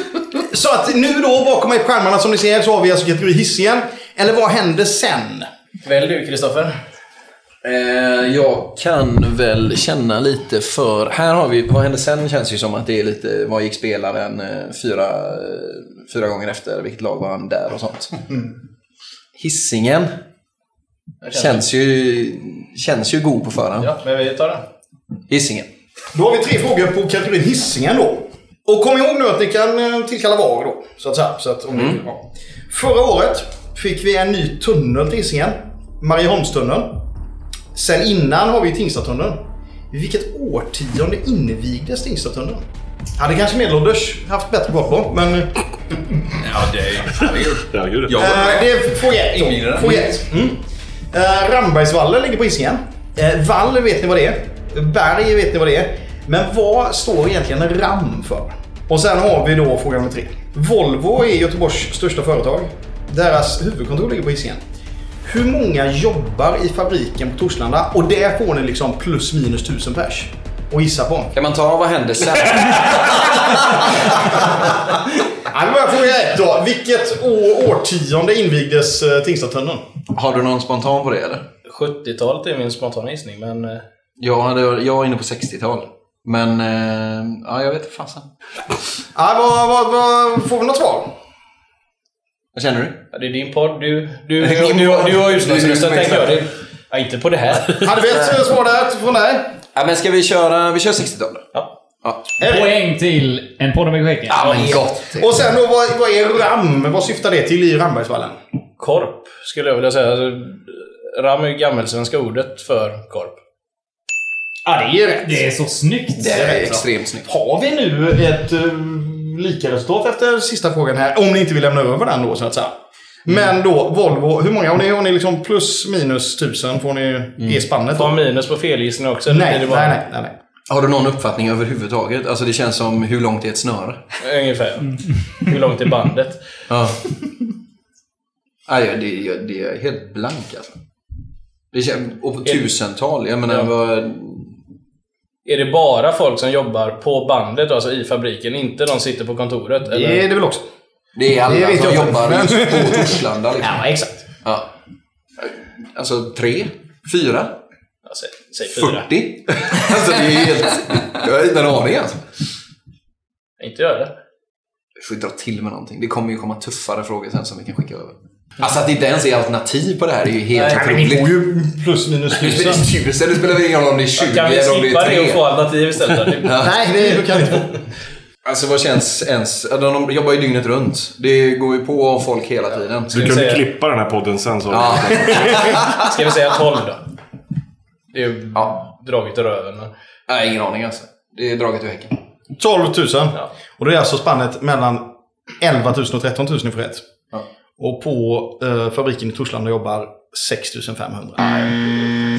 Så att nu då bakom mig på skärmarna som ni ser så har vi alltså kategori Hisingen. Eller vad händer sen? Välj du, Kristoffer. Eh, jag kan väl känna lite för... Här har vi, vad hände sen känns ju som att det är lite, vad gick spelaren eh, fyra, eh, fyra gånger efter, vilket lag var han där och sånt. Hissingen känns ju, känns ju god på förhand. Ja, men vi tar den. Hissingen. Då har vi tre frågor på kategorin Hisingen då. Och kom ihåg nu att ni kan eh, tillkalla VAR då. Så att, säga. så att, om ni, ja. Förra året fick vi en ny tunnel till Hisingen. Marieholmstunneln. Sen innan har vi Tingstadstunneln. I vilket årtionde invigdes Tingstadstunneln? Hade kanske medelålders haft bättre koll på, men eh, Ja, det är ju... Herregud. Ja. det är fråga ett. då. Invigde den. Fråga ett. Mm. Eh, Rambergsvallen ligger på Hisingen. Eh, Vall vet ni vad det är. Berg vet ni vad det är. Men vad står egentligen RAM för? Och sen har vi då fråga nummer tre. Volvo är Göteborgs största företag. Deras huvudkontor ligger på Hisingen. Hur många jobbar i fabriken på Torslanda? Och där får ni liksom plus minus tusen pers. Och gissa på. Kan man ta vad hände sen? Ja, vi börjar fråga ett då. Vilket år, årtionde invigdes eh, Tingstadstunneln? har du någon spontan på det eller? 70-talet är min spontana gissning, men... eh, Jag, hade, jag var inne på 60-tal. Men, eh, ja jag vet fasen. Ja, vad, vad, vad, får vi något svar? Vad känner du? Ja, det är din podd. Du, du, Det är du, min du, podd. du har Det är utslagsrösten, min tänker jag. Det, ja, inte på det här. Hade vi ett svar där från dig? Ja, men ska vi köra, vi kör 60-tal? Ja. ja. Poäng till en podd med skäcken. Ja, men gott. Och sen då, vad, vad är RAM? Vad syftar det till i Rambergsvallen? Korp, skulle jag vilja säga. Alltså, Ram är ju gammelsvenska ordet för korp. Ja, det är rätt. Det är så snyggt. Det är rätt, extremt snyggt. Har vi nu ett uh, lika resultat efter sista frågan här? Om ni inte vill lämna över den då, så att säga. Men då, Volvo. Hur många har ni? Har ni liksom plus minus tusen? Får ni i spannet? Får Då? man minus på felgissningen också? eller Nej, är det nej, bara- nej, nej, nej. Har du någon uppfattning överhuvudtaget? Alltså det känns som hur långt är ett snöre? Ungefär. Hur långt är bandet? Ja. Nej, jag- det, jag, det är helt blank alltså. Det känns, och på tusental. Jag menar, Ja. vad, Är det bara folk som jobbar på bandet, alltså i fabriken? Inte de sitter på kontoret? Eller? Det är det väl också. det är alla Det vet som jag inte. jobbar just på Torslanda liksom. Ja, exakt. Ja. Alltså tre? Fyra? Ja, säg, säg fyra. 40? Alltså det är helt... Jag har inte en aning alltså. Inte gör det. Jag får dra till med någonting. Det kommer ju komma tuffare frågor sen som vi kan skicka över. Alltså att det inte ens är alternativ på det här är ju helt Nej, Men ni otroligt. får ju plus minus Det tusen. är tusen, det spelar väl ingen roll om det är 20 Kan vi eller om det slippa är det och 3. få alternativ istället? då? Det- Nej, det kan inte få. Alltså vad känns ens... ja, De jobbar ju dygnet runt. Det går ju på folk hela tiden. Du kunde säga- klippa den här podden sen så. Ja. Ska vi säga 12 då? Det är ju Ja. draget i röven. Men... Nej, ingen aning alltså. Det är draget ur häcken. 12 000. Och det är alltså spannet mellan 11 000 och 13 000 ni får rätt. Ja. Och på eh, fabriken i Torslanda jobbar 6 500.